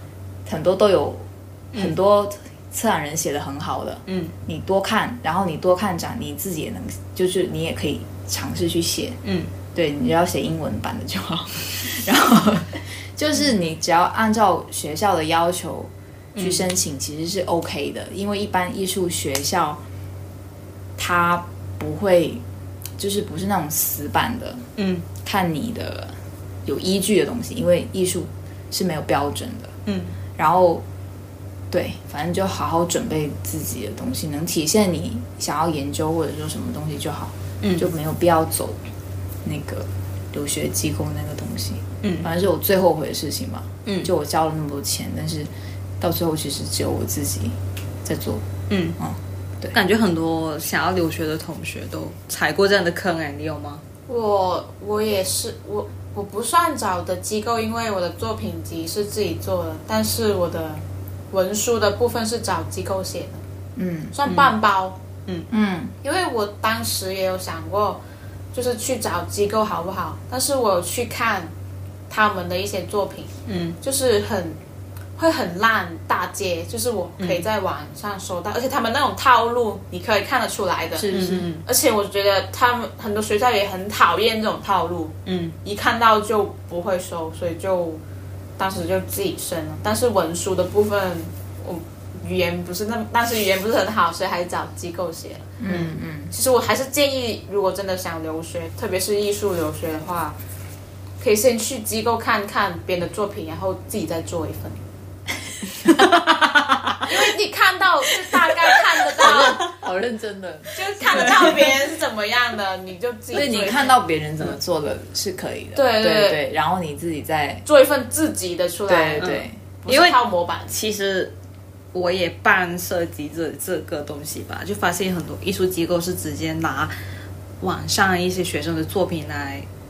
很多都有，很多策展人写的很好的，嗯你多看，然后你多看展，你自己也能，就是你也可以尝试去写，嗯对，你只要写英文版的就好。 然后就是你只要按照学校的要求去申请，其实是 OK 的，因为一般艺术学校它不会，就是不是那种死板的，嗯看你的有依据的东西，因为艺术是没有标准的。嗯然后，对，反正就好好准备自己的东西，能体现你想要研究或者说什么东西就好，嗯就没有必要走那个留学机构那个东西。嗯反正是我最后悔的事情吧。嗯就我交了那么多钱，但是到最后其实只有我自己在做。嗯嗯，对，感觉很多想要留学的同学都踩过这样的坑哎，你有吗？我我也是，我我不算找的机构，因为我的作品集是自己做的，但是我的文书的部分是找机构写的，嗯算半包。嗯因为我当时也有想过，就是去找机构好不好？但是我有去看他们的一些作品，嗯，就是很会很烂大街，就是我可以在网上搜到，而且他们那种套路你可以看得出来的。是是嗯而且我觉得他们很多学校也很讨厌这种套路，嗯，一看到就不会收，所以就当时就自己申了。但是文书的部分，我语言不是那，当时语言不是很好，所以还是找机构写了。嗯嗯其实我还是建议，如果真的想留学，特别是艺术留学的话，可以先去机构看看别人的作品，然后自己再做一 份。因为你看到就大概看得到，好认真的。就是看得到别人是怎么样的，你就自所己做一以份。你看到别人怎么做的是可以的，对对对对啊对，然后你自己再做一份自己的出来，对对不是靠模板。其实我也半涉及这这个东西吧，就发现很多艺术机构是直接拿网上一些学生的作品来